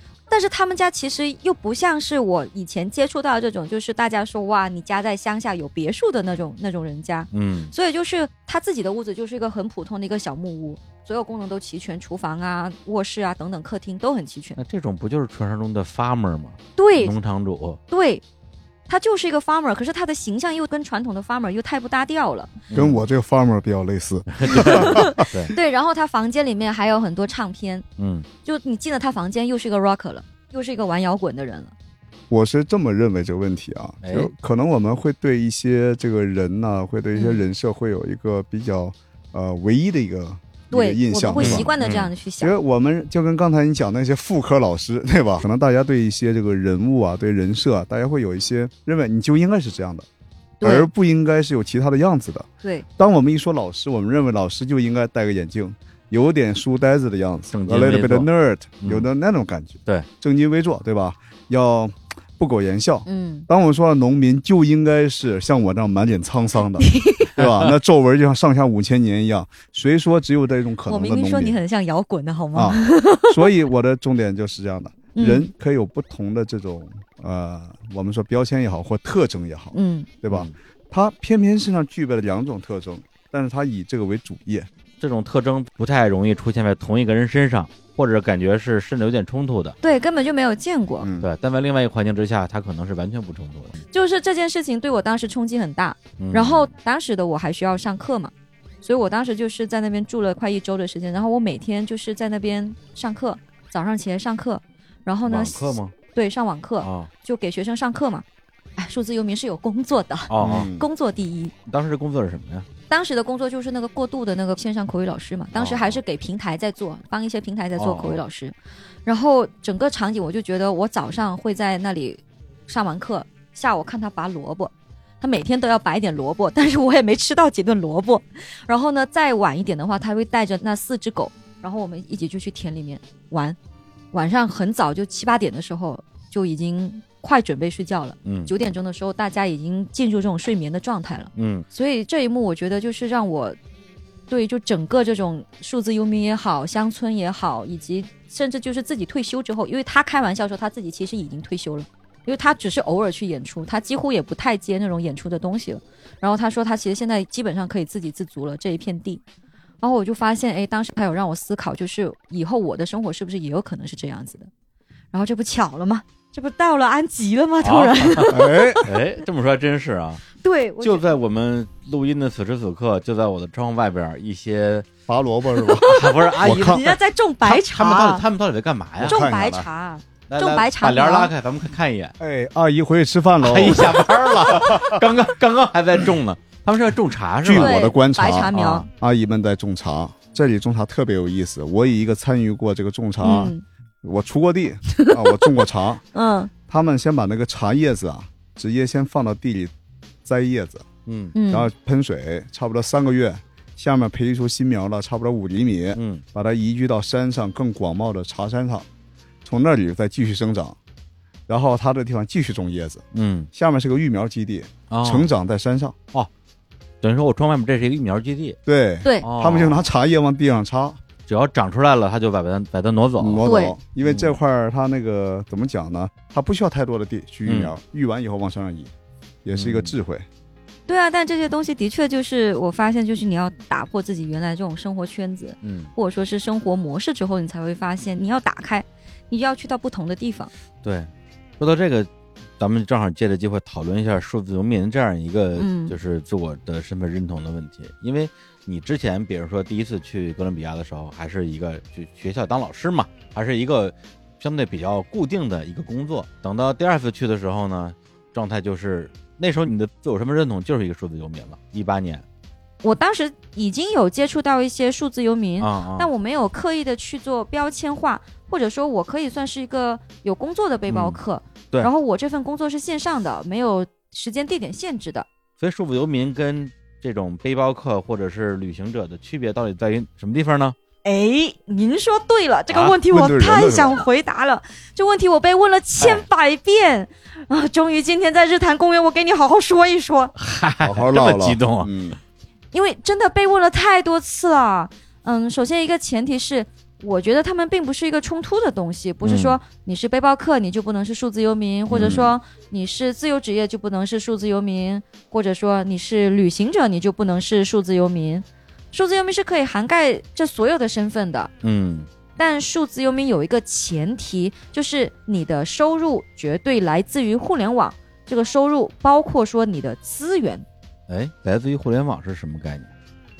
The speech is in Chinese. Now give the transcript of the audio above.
但是他们家其实又不像是我以前接触到的这种，就是大家说哇，你家在乡下有别墅的那种那种人家。嗯所以就是他自己的屋子就是一个很普通的一个小木屋，所有功能都齐全，厨房啊、卧室啊等等，客厅都很齐全。嗯那这种不就是传说中的 farmer 吗？对农场主。对，他就是一个 farmer，可是他的形象又跟传统的 farmer 又太不搭调了。跟我这个 farmer 比较类似。对，然后他房间里面还有很多唱片，嗯，就你进了他房间又是一个 rocker 了，又是一个玩摇滚的人了。我是这么认为这个问题啊，哎就可能我们会对一些这个人呢、会对一些嗯人设会有一个比较呃唯一的一个一个对，印我们象，会对吧嗯习惯的这样的其去想。实我们就跟刚才你讲那些副科老师， 对吧？可能大家对一些这个人物啊，对人设、啊，大家会有一些认为你就应该是这样的，而对不应该是有其他的样子的。对，当我们一说老师，我们认为老师就应该戴个眼镜，有点书呆子的样子正，a 襟 little 危 bit 坐 of nerd，、嗯有的那种感觉。对，正襟危坐，对吧？要不苟言笑。嗯，当我说到农民，就应该是像我这样满脸沧桑的，对吧？那皱纹就像上下五千年一样。谁说只有这种可我能的明农明民？说你很像摇滚的好吗？啊， 所以我的重点就是这样的，嗯人可以有不同的这种呃，我们说标签也好或特征也好，嗯，对吧？他偏偏身上具备了两种特征，但是他以这个为主业，这种特征不太容易出现在同一个人身上，或者感觉是甚至有点冲突的。对，根本就没有见过。嗯，啊对，哦但在另外一个环境之下，它可能是完全不冲突的。就是这件事情对我当时冲击很大，嗯然后当时的我还需要上课嘛，所以我当时就是在那边住了快一周的时间，然后我每天就是在那边上课，早上起来上课，然后呢网，课吗？对，上网课啊就给学生上课嘛。哎，数字游民是有工作的，哦哦，嗯工作第一。当时的工作是什么呀？当时的工作就是那个过渡的那个线上口语老师嘛，当时还是给平台在做，帮一些平台在做口语老师。然后整个场景，我就觉得我早上会在那里上完课，下午看他拔萝卜，他每天都要拔一点萝卜，但是我也没吃到几顿萝卜。 然后呢，再晚一点的话，他会带着那四只狗，然后我们一起就去田里面玩。晚上很早就七八点的时候就已经快准备睡觉了，嗯九点钟的时候大家已经进入这种睡眠的状态了。嗯所以这一幕我觉得就是让我对就整个这种数字游民也好，乡村也好，以及甚至就是自己退休之后，因为他开玩笑说他自己其实已经退休了。因为他只是偶尔去演出，他几乎也不太接那种演出的东西了。然后他说他其实现在基本上可以自给自足了这一片地。然后我就发现，哎，当时他有让我思考，就是以后我的生活是不是也有可能是这样子的？然后这不巧了吗？这不到了安吉了吗？ 突然，哎，哎，这么说还真是啊， 对，我就在我们录音的此时此刻，就在我的窗户外边儿一些拔萝卜是吧？ 啊不是阿姨我，看你那在种白他茶，们到底他们到底在干嘛哎呀？种看看白来茶。来种来白茶把帘儿苗拉开，咱们看看一眼。哎，阿姨回去吃饭喽阿。姨下班了，刚刚刚刚还在种呢，他们是在种茶是据吧？我的观察白茶苗啊，阿姨们在种茶，这里种茶特别有意思。我以一个参与过这个种茶，嗯我出过地啊，我种过茶。嗯他们先把那个茶叶子啊，直接先放到地里摘叶子，嗯嗯，然后喷水，差不多三个月，下面培育出新苗了，差不多五厘米，嗯，把它移居到山上更广袤的茶山上，从那里再继续生长，然后它的地方继续种叶子，嗯，下面是个育苗基地，哦成长在山上。等于说我窗外面这是一个育苗基地，对，对哦他们就拿茶叶往地上插，只要长出来了，他就把它把它挪走。挪对走，因为这块儿它那个怎么讲呢？它不需要太多的地去育苗，育完以后往山上移，也是一个嗯智慧。对啊，但这些东西的确就是我发现，就是你要打破自己原来这种生活圈子，嗯，或者说是生活模式之后，你才会发现你要打开，你要去到不同的地方。对。说到这个，咱们正好借着机会讨论一下数字游民这样一个嗯就是自我的身份认同的问题，因为你之前比如说第一次去哥伦比亚的时候，还是一个去学校当老师嘛，还是一个相对比较固定的一个工作。等到第二次去的时候呢，状态就是那时候你的自我身份认同就是一个数字游民了，一八年我当时已经有接触到一些数字游民，啊啊，但我没有刻意的去做标签化，或者说我可以算是一个有工作的背包客。嗯对然后我这份工作是线上的，没有时间地点限制的。所以数字游民跟这种背包客或者是旅行者的区别到底在于什么地方呢？哎，您说对了，这个啊问题我问对人了太是吧想回答了。这问题我被问了千百遍、啊！终于今天在日坛公园，我给你好好说一说，好好这唠么唠，激动啊！嗯，因为真的被问了太多次了。嗯，首先一个前提是，我觉得他们并不是一个冲突的东西，不是嗯说你是背包客你就不能是数字游民，或者说你是自由职业就不能是数字游民，或者说你是旅行者你就不能是数字游民。数字游民是可以涵盖这所有的身份的，嗯，但数字游民有一个前提，就是你的收入绝对来自于互联网，这个收入包括说你的资源。哎，来自于互联网是什么概念？